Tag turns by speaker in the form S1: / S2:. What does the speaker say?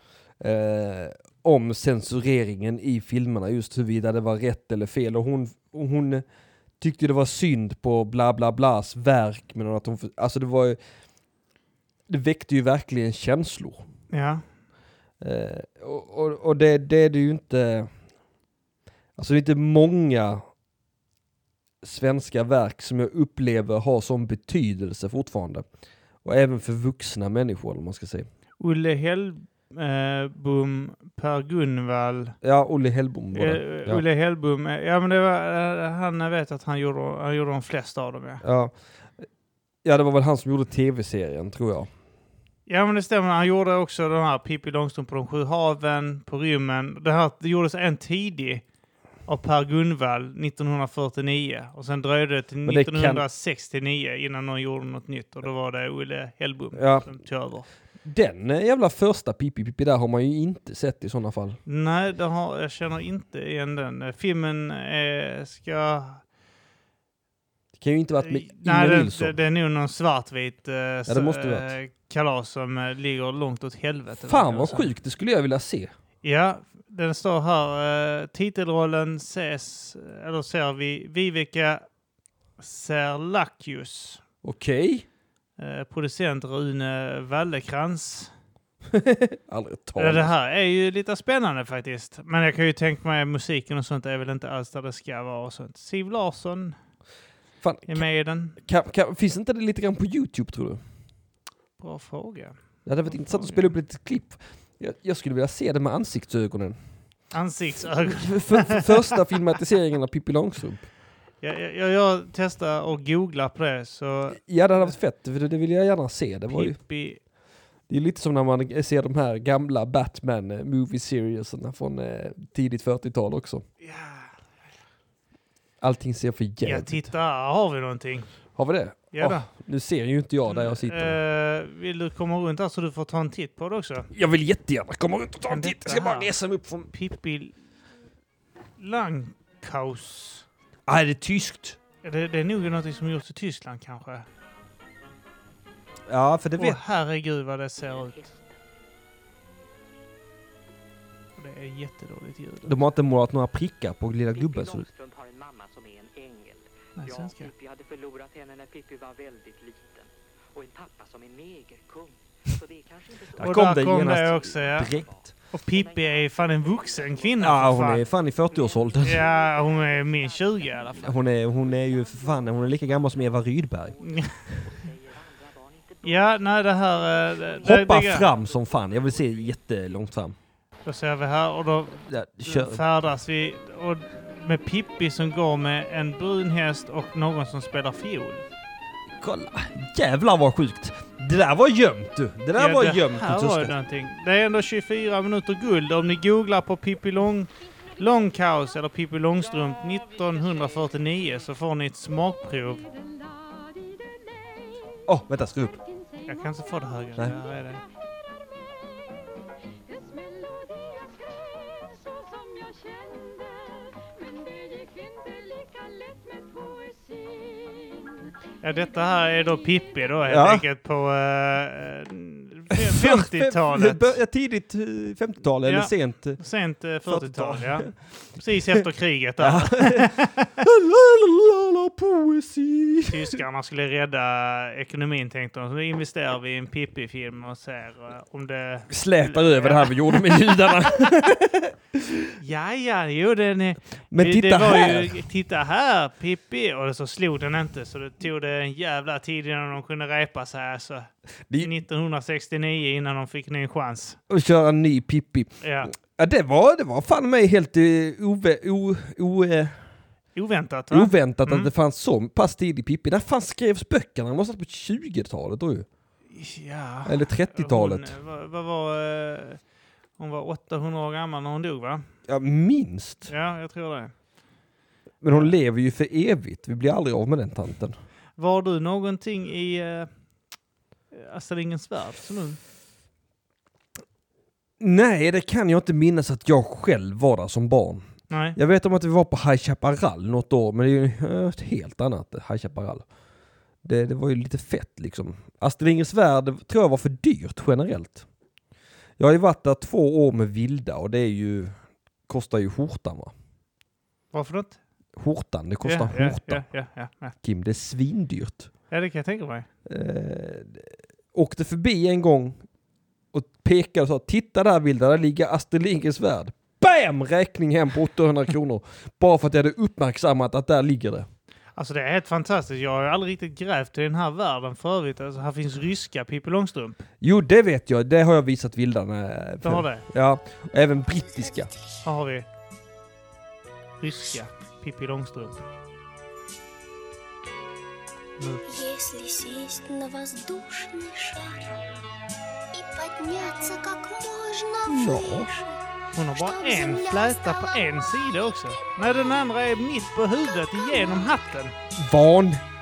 S1: eh, om censureringen i filmerna, just huruvida det var rätt eller fel. Och hon, och hon tyckte det var synd på bla bla blas verk, men att hon, alltså det var ju, det väckte ju verkligen känslor.
S2: Ja.
S1: Eh, och och, och det, det är det ju inte, alltså det är inte många svenska verk som jag upplever har sån betydelse fortfarande. Och även för vuxna människor om man ska säga.
S2: Olle Hellbom, Per Gunvall.
S1: Ja, Olle Hellbom var det.
S2: Eh,
S1: ja.
S2: Olle Hellbom, eh, ja men det var, eh, han jag vet att han gjorde, han gjorde de flesta av dem ja.
S1: Ja. ja, det var väl han som gjorde tv-serien tror jag.
S2: Ja men det stämmer, han gjorde också den här Pippi Långstrump på de sju haven, på rymmen. Det här det gjordes en tidig av Per Gunvall 1949 och sen dröjde det till
S1: Men det kan-
S2: 1969 innan någon gjorde något nytt och då var det Olle Hellbom
S1: Ja.
S2: som tog över.
S1: Den eh, jävla första Pippi Pippi där har man ju inte sett i sådana fall.
S2: Nej, det har, jag känner inte igen den. Eh, Filmen eh, ska... Eh,
S1: Det kan ju inte varit med
S2: Nej,
S1: Inger
S2: det,
S1: Nilsson.
S2: det, det är nog någon svartvit eh, s-
S1: måste det varit.
S2: eh, kalas som eh, ligger långt åt helvete.
S1: Fan
S2: verkar det
S1: vad
S2: som.
S1: sjukt, det skulle jag vilja se.
S2: Ja, den står här. Eh, titelrollen ses, eller ser vi, Vivica Serlakius.
S1: Okej?
S2: Eh, producent Rune Wallekrans.
S1: Aldrig
S2: Ja, det
S1: talat.
S2: här är ju lite spännande faktiskt. Men jag kan ju tänka mig musiken och sånt är väl inte alls där det ska vara och sånt. Siv Larsson
S1: Fan,
S2: är med i den.
S1: kan, kan, finns inte det lite grann på YouTube tror du?
S2: Bra fråga.
S1: Det hade varit intressant att spela upp lite klipp. Jag, jag skulle vilja se det med ansiktsögonen.
S2: Ansiktsögon.
S1: För, för första filmatiseringen av Pippi Långstrump.
S2: Jag, jag, jag, jag testar och googlar på det så
S1: Ja, det hade varit fett, för det, det vill jag gärna se. Det var ju...
S2: Pippi...
S1: Det är lite som när man ser de här gamla Batman eh, movie serieserna från eh, tidigt 40-tal också.
S2: Ja,
S1: Allting ser för jävligt.
S2: jag tittar, här har vi någonting?
S1: Har vi det?
S2: Ja, då.
S1: Åh, nu ser ju inte jag där jag sitter.
S2: Mm, Eh, vill du komma runt här så du får ta en titt på det också?
S1: Jag vill jättegärna komma runt och ta en
S2: Men
S1: titt. Jag
S2: detta
S1: ska bara
S2: här.
S1: resa mig upp från...
S2: Pippi Langkaus.
S1: Ah, är det tyskt?
S2: Är Det, det är nog något som gjorts i Tyskland kanske.
S1: Ja, för det
S2: Åh herregud vad det ser ut. Och Det är jättedåligt ljud.
S1: De har inte målat några prickar på lilla
S3: Pippi
S1: gubben. Så...
S3: Långstrump har en mamma som är en ängel.
S2: Nej,
S3: Ja,
S2: svenska.
S3: Pippi hade förlorat henne när Pippi var väldigt liten. Och en pappa som är negerkung. Så det är kanske inte så...
S1: Där
S2: Och
S1: kom
S2: där
S1: det
S2: kom
S1: genast
S2: det också ja.
S1: Direkt.
S2: Och Pippi är fan en vuxen kvinna.
S1: Ja,
S2: för
S1: hon
S2: fan.
S1: är fan i 40-årsåldern.
S2: Ja, hon är min 20 i alla fall.
S1: Hon är, hon är ju för fan, hon är lika gammal som Eva Rydberg.
S3: Säger andra barn inte bra.
S2: Ja, nej det här... eh, Det, det,
S1: Hoppa
S2: det,
S1: fram som fan, jag vill se jättelångt fram.
S2: Då ser vi här och då
S1: Ja, kör.
S2: färdas vi och med Pippi som går med en brun häst och någon som spelar fiol.
S1: Kolla, jävlar vad sjukt. Det där var gömt du. Det där var
S2: det
S1: gömt
S2: här
S1: du
S2: var ju
S1: Tuska.
S2: någonting. Det är ändå 24 minuter guld om ni googlar på Pippi Lång, Långkaos eller Pippi Långstrump 1949 så får ni ett smakprov.
S1: Åh, oh, vänta, skru upp.
S2: Jag kan inte få det högre.
S1: Nej.
S2: Där är det. Ja, detta här är då Pippi då helt
S1: Ja.
S2: enkelt på eh, 50-talet.
S1: Bör- ja, Tidigt eh, 50-tal eller
S2: Ja.
S1: sent. eh.
S2: Sent eh, 40-tal,
S1: 40-tal.
S2: ja. Precis efter kriget där.
S1: Lalalala, Poesi.
S2: Tyskarna skulle rädda ekonomin tänkte de. Så nu investerar vi i en Pippi-film och ser eh, om det...
S1: Vi slätar över det här vi gjorde med judarna.
S2: Ja, ja, jo den är...
S1: Men
S2: det,
S1: titta
S2: det var
S1: här.
S2: Ju, titta här, Pippi! Och så slog den inte, så det tog det en jävla tid innan de kunde repa sig. Alltså.
S1: Det-
S2: 1969 innan de fick en ny chans.
S1: Och köra en ny Pippi.
S2: Ja.
S1: Ja, det var, det var fan mig helt eh, ove, o, o, eh,
S2: Oväntat, va?
S1: oväntat
S2: Mm.
S1: att det fanns så pass tidig Pippi. När fan skrevs böckerna? Det måste ha varit på 20-talet då ju.
S2: ja.
S1: Eller 30-talet.
S2: Hon, eh, vad, vad var... eh, Hon var 800 år gammal när hon dog, va?
S1: Ja, minst.
S2: Ja, jag tror det.
S1: Men hon lever ju för evigt. Vi blir aldrig av med den tanten.
S2: Var du någonting i uh, Astrid Lindgrens Värld som ung?
S1: Nej, det kan jag inte minnas att jag själv var där som barn.
S2: Nej.
S1: Jag vet om att vi var på High Chaparral något år, men det är ju eh, ett helt annat High Chaparral. Det, det var ju lite fett liksom. Astrid Lindgrens Värld tror jag var för dyrt generellt. Jag har ju varit där två år med vilda och det är ju, kostar ju skjortan va?
S2: Varför något?
S1: Skjortan, det kostar
S2: ja,
S1: skjortan.
S2: ja, ja, ja, ja, ja.
S1: Kim, det är svindyrt.
S2: ja, det kan jag tänka mig.
S1: Eh, åkte förbi en gång och pekade och sa titta där vilda, där ligger Astrid Lindgrens värld. Bam! Räkning hem på 800 kronor. Bara för att jag hade uppmärksammat att där ligger det.
S2: Alltså det är helt fantastiskt. Jag har ju aldrig riktigt grävt i den här världen för övrigt. Alltså, här finns ryska Pippi Långstrump.
S1: Jo, det vet jag. Det har jag visat vildarna.
S2: Du har det?
S1: Ja, och även brittiska.
S2: Här har vi ryska Pippi Långstrump. Nu.
S4: Если сесть на воздушный шар и подняться как можно
S1: Ja.
S4: выше.
S2: Hon har bara en fläta på en sida också. Nej, den andra är mitt på huvudet igenom hatten.
S1: Van